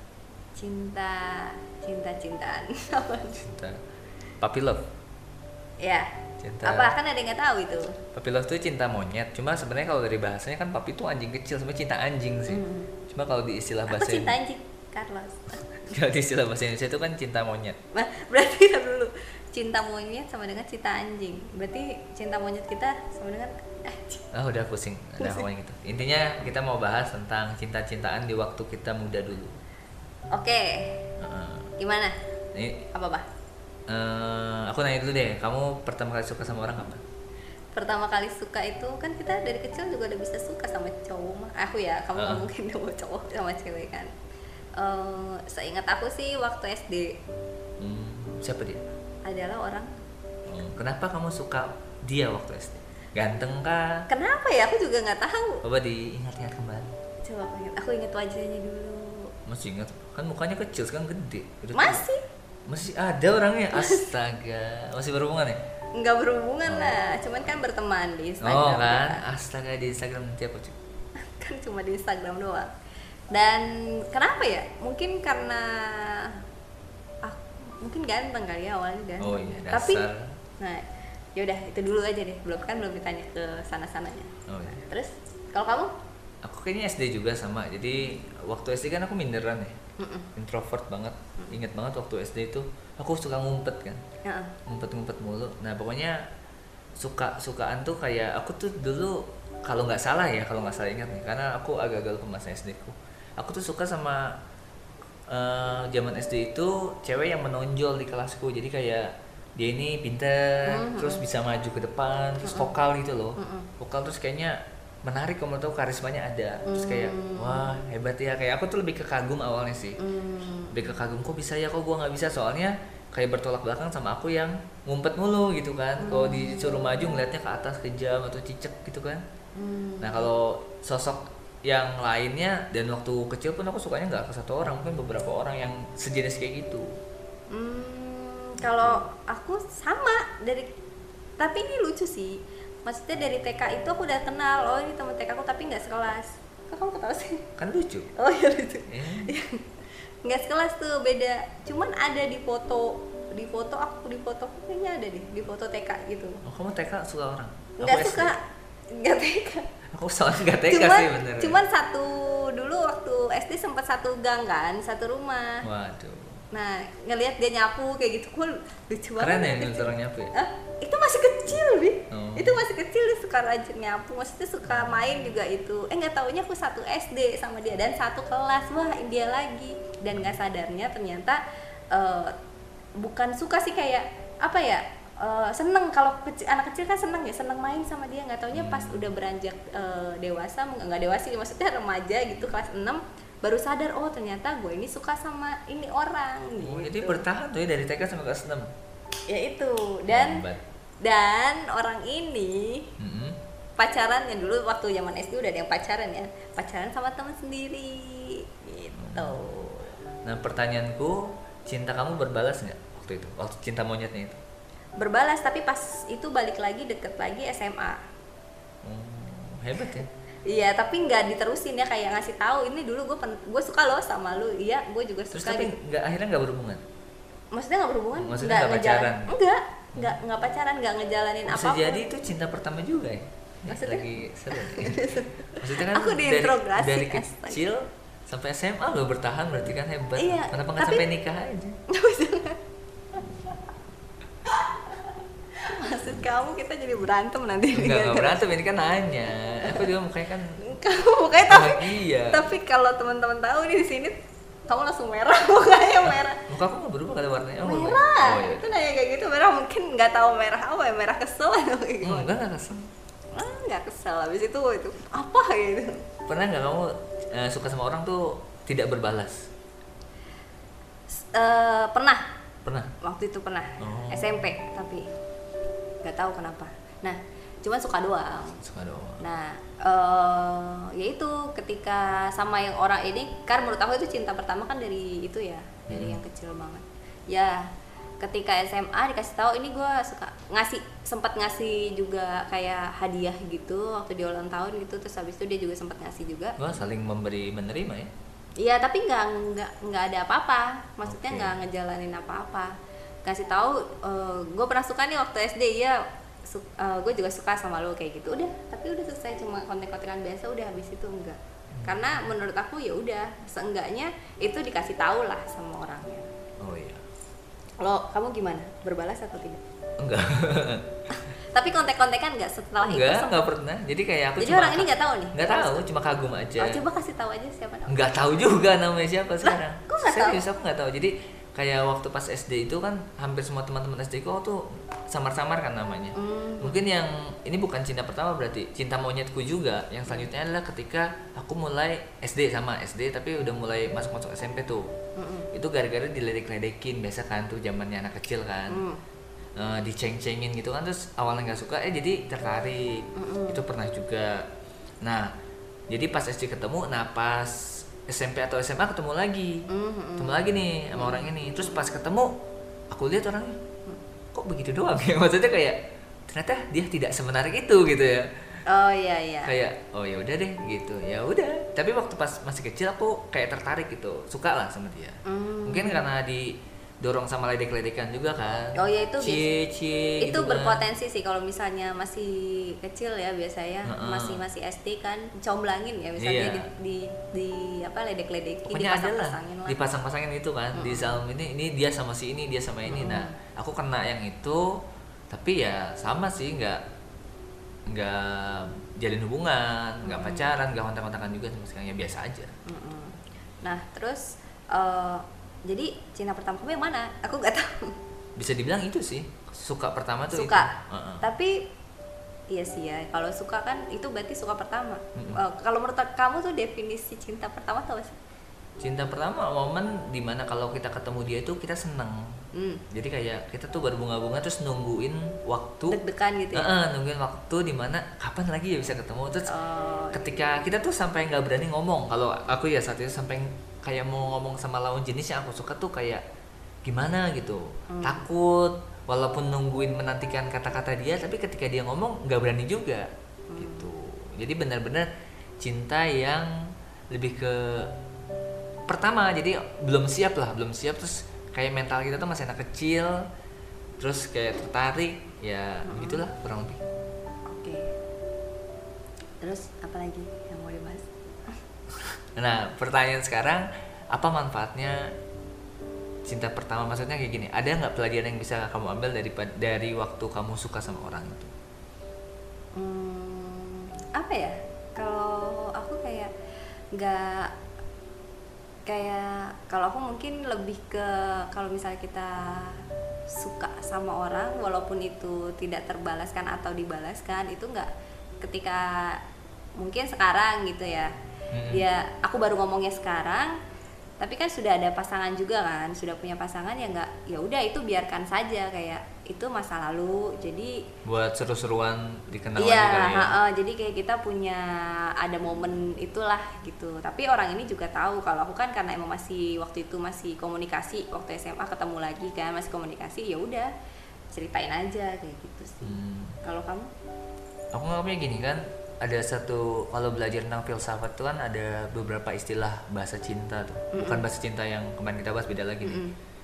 cinta cinta cintaan cinta puppy love ya cinta apa kan ada yang nggak tahu itu puppy love tuh cinta monyet cuma sebenarnya kalau dari bahasanya kan puppy tuh anjing kecil sebenarnya cinta anjing sih Hmm. cuma kalau di istilah aku bahasa cinta anjing Carlos kalau di istilah bahasa Indonesia itu kan cinta monyet Bah, berarti kan dulu cinta monyet sama dengan cinta anjing berarti cinta monyet kita sama dengan eh, anjing ah udah pusing udah Pusing. pokoknya gitu intinya kita mau bahas tentang cinta-cintaan di waktu kita muda dulu oke Heeh. gimana ini apa bah eh, aku nanya dulu deh kamu pertama kali suka sama orang kapan pertama kali suka itu kan kita dari kecil juga udah bisa suka sama cowok mah aku ya kamu nggak Heeh. mungkin sama cowok sama cewek kan Eh, seingat aku sih waktu SD Hmm, siapa dia adalah orang Hmm, kenapa kamu suka dia waktu SD ganteng kah kenapa ya aku juga nggak tahu coba diingat-ingat kembali coba aku ingat aku ingat wajahnya dulu Masih ingat kan mukanya kecil sekarang gede. Udah tua. masih Masih ada orangnya. Astaga. Masih berhubungan ya? nggak berhubungan Oh. lah cuman kan berteman di oh Instagram kan. ya. Astaga di Instagram nanti aku cek. kan cuma di Instagram doang dan kenapa ya mungkin karena aku mungkin ganteng kali ya awalnya ganteng Oh iya, tapi dasar. nah yaudah itu dulu aja deh belum kan belum ditanya ke sana sananya Oh iya. terus kalau kamu Aku kayaknya SD juga sama. Jadi waktu SD kan aku minderan ya. Mm-mm. Introvert banget. Ingat banget waktu SD itu aku suka ngumpet kan. Heeh. Ngumpet-ngumpet mulu. Nah, pokoknya suka-sukaan tuh kayak aku tuh dulu kalau nggak salah ya, kalau nggak salah ingat nih, karena aku agak-agak lupa masa SD ku. Aku tuh suka sama eh, zaman SD itu cewek yang menonjol di kelasku. Jadi kayak dia ini pinter, Mhm. terus bisa maju ke depan, terus vokal gitu loh. Mhm. Vokal terus kayaknya menarik kalau menurut aku karismanya ada. Terus kayak Hmm. wah, hebat ya. Kayak aku tuh lebih ke kagum awalnya sih Hmm. lebih ke kagum kok bisa ya kok gua nggak bisa soalnya kayak bertolak belakang sama aku yang ngumpet mulu gitu kan kalau disuruh maju ngeliatnya ke atas ke jam atau cicek gitu kan Hmm. nah kalau sosok yang lainnya dan waktu kecil pun aku sukanya nggak ke satu orang mungkin beberapa orang yang sejenis kayak gitu Hmm, kalau aku sama dari tapi ini lucu sih. Maksudnya dari TK itu aku udah kenal oh ini teman TK aku tapi nggak sekelas. Kok kamu ketawa sih? kan lucu Oh iya lucu. ya. Nggak sekelas tuh beda. Cuman ada di foto di foto aku di foto aku kayaknya ada deh di foto TK gitu. oh, kamu TK suka orang Aku Nggak SD. suka nggak TK. aku soalnya nggak TK cuman sih bener cuman satu dulu waktu SD sempat satu gang kan satu rumah. waduh Nah ngelihat dia nyapu kayak gitu, kok lucu banget. keren ya ngeliat orang nyapu ya Hah? itu masih kecil bi Oh. itu masih kecil dia suka rajin nyapu maksudnya suka main juga itu eh nggak taunya aku satu SD sama dia dan satu kelas wah dia lagi dan nggak sadarnya ternyata eh, bukan suka sih kayak apa ya eh, seneng kalau kecil, anak kecil kan seneng ya seneng main sama dia nggak taunya Hmm. pas udah beranjak eh, dewasa nggak nggak dewasa sih maksudnya remaja gitu kelas 6 baru sadar oh ternyata gue ini suka sama ini orang Oh, gitu. jadi bertahan tuh ya dari TK sampai kelas 6 ya itu dan Hebat. dan orang ini Mm-mm. pacaran yang dulu waktu zaman SD udah ada yang pacaran ya pacaran sama teman sendiri gitu Nah pertanyaanku, cinta kamu berbalas nggak waktu itu? Waktu cinta monyetnya itu? berbalas tapi pas itu balik lagi deket lagi SMA Hmm, hebat ya. iya tapi nggak diterusin ya kayak ngasih tahu ini dulu gue gue suka lo sama lu iya gue juga Terus suka tapi gitu. nggak akhirnya nggak berhubungan? maksudnya nggak berhubungan Maksudnya nggak nggak ngejalan- pacaran? enggak nggak nggak pacaran nggak ngejalanin Bisa apa jadi itu cinta pertama juga ya. Ini Maksudnya? Lagi seru. nih. Maksudnya kan Aku dari, diintrogasi, dari astaga. kecil sampai SMA lo bertahan berarti kan hebat. Iya, Kenapa nggak tapi- sampai nikah aja? maksud kamu kita jadi berantem nanti Enggak, nggak berantem ini kan nanya. Aku juga mukanya kan kamu mukanya tapi bahagia. tapi kalau teman-teman tahu nih di sini kamu langsung merah mukanya merah Muka aku nggak berubah kali warnanya. Oh, berubah. merah Oh, iya. itu nanya kayak gitu merah mungkin nggak tahu merah apa ya merah kesel atau kayak Hmm, gimana Enggak nggak kesel. Ah, nggak kesel habis itu itu apa gitu Pernah nggak kamu eh, suka sama orang tuh tidak berbalas? S- eh, pernah Pernah? waktu itu pernah Oh. SMP tapi nggak tahu kenapa nah cuman suka doang Suka doang. Nah, eh yaitu ketika sama yang orang ini, kan menurut aku itu cinta pertama kan dari itu ya, dari Hmm. yang kecil banget. Ya, ketika SMA dikasih tahu ini gue suka ngasih sempat ngasih juga kayak hadiah gitu waktu dia ulang tahun gitu terus habis itu dia juga sempat ngasih juga Wah saling memberi menerima ya. Iya tapi nggak nggak nggak ada apa-apa, maksudnya Oke. nggak ngejalanin apa-apa. Kasih tahu, gue pernah suka nih waktu SD ya, gue juga suka sama lo kayak gitu. Udah, tapi udah selesai cuma konten-kontenan biasa udah habis itu enggak. Karena menurut aku ya udah, seenggaknya itu dikasih tahu lah sama orangnya. Oh iya. Lo kamu gimana? Berbalas atau tidak? Enggak. Tapi kontek-kontekan nggak setelah enggak, itu? enggak pernah. Jadi kayak aku Jadi cuma orang ini nggak tahu nih? Enggak tahu, cuma kagum aja. Oh, coba kasih tahu aja siapa namanya. nggak tahu juga namanya siapa sekarang. kok nggak tahu? Serius aku nggak tahu. Jadi kayak waktu pas SD itu kan hampir semua teman-teman SD ku tuh samar-samar kan namanya. Hmm. Mungkin yang ini bukan cinta pertama berarti cinta monyetku juga. Yang selanjutnya adalah ketika aku mulai SD sama SD tapi udah mulai masuk-masuk SMP tuh. Mm-mm. Itu gara-gara diledek-ledekin biasa kan tuh zamannya anak kecil kan. Mm. Eh, diceng-cengin gitu kan terus awalnya nggak suka eh jadi tertarik Mm-mm. itu pernah juga nah jadi pas SD ketemu nah pas SMP atau SMA ketemu hmm, lagi Mm-mm. ketemu lagi nih sama orang ini terus pas ketemu aku lihat orangnya kok begitu doang ya maksudnya kayak ternyata dia tidak semenarik itu gitu ya Oh iya iya. kayak oh ya udah deh gitu ya udah tapi waktu pas masih kecil aku kayak tertarik gitu suka lah sama dia Hmm. mungkin karena didorong sama ledek-ledekan juga kan Oh, ya, itu cie cie itu gitu kan. berpotensi sih kalau misalnya masih kecil ya biasanya Heeh. masih masih SD kan comblangin ya misalnya Iya. di, di di apa ledek-ledekin pokoknya ada lah dipasang-pasangin lah. dipasang-pasangin itu kan di Zalm ini ini dia sama si ini dia sama ini nah aku kena yang itu tapi ya sama sih nggak nggak jalin hubungan nggak pacaran nggak kontak-kontakan juga sama sekali ya biasa aja Mm-mm. Nah terus eh, jadi cinta pertama kamu yang mana? Aku nggak tahu. bisa dibilang itu sih suka pertama tuh Suka. itu Heeh. Tapi iya sih ya kalau suka kan itu berarti suka pertama. Mm-mm. Eh, kalau menurut kamu tuh definisi cinta pertama tuh apa sih? cinta pertama momen dimana kalau kita ketemu dia itu kita seneng Hmm, jadi kayak kita tuh berbunga-bunga terus nungguin waktu deg-degan gitu ya. Heeh, nungguin waktu dimana kapan lagi ya bisa ketemu terus Oh, ketika kita tuh sampai nggak berani ngomong kalau aku ya saat itu sampai kayak mau ngomong sama lawan jenis yang aku suka tuh kayak gimana gitu takut walaupun nungguin menantikan kata-kata dia tapi ketika dia ngomong nggak berani juga gitu jadi benar-benar cinta yang lebih ke pertama jadi belum siap lah belum siap terus kayak mental kita tuh masih anak kecil terus kayak tertarik ya begitulah kurang lebih Oke. Terus apa lagi yang mau dibahas? Nah, pertanyaan sekarang, apa manfaatnya cinta pertama? Maksudnya kayak gini, ada nggak pelajaran yang bisa kamu ambil dari dari waktu kamu suka sama orang itu? Hmm, apa ya? Kalau aku kayak nggak kayak kalau aku mungkin lebih ke kalau misalnya kita suka sama orang walaupun itu tidak terbalaskan atau dibalaskan itu nggak ketika mungkin sekarang gitu ya Mm-mm. dia aku baru ngomongnya sekarang tapi kan sudah ada pasangan juga kan sudah punya pasangan ya nggak ya udah itu biarkan saja kayak itu masa lalu jadi Buat seru-seruan dikenal Iya, lagi kali ya. heeh, jadi kayak kita punya ada momen itulah gitu. Tapi orang ini juga tahu kalau aku kan karena emang masih waktu itu masih komunikasi waktu SMA ketemu lagi kan masih komunikasi ya udah ceritain aja kayak gitu sih. Hmm. Kalau kamu? Aku nganggapnya gini kan, ada satu kalau belajar tentang filsafat tuh kan ada beberapa istilah bahasa cinta tuh. Bukan bahasa cinta yang kemarin kita bahas beda lagi nih.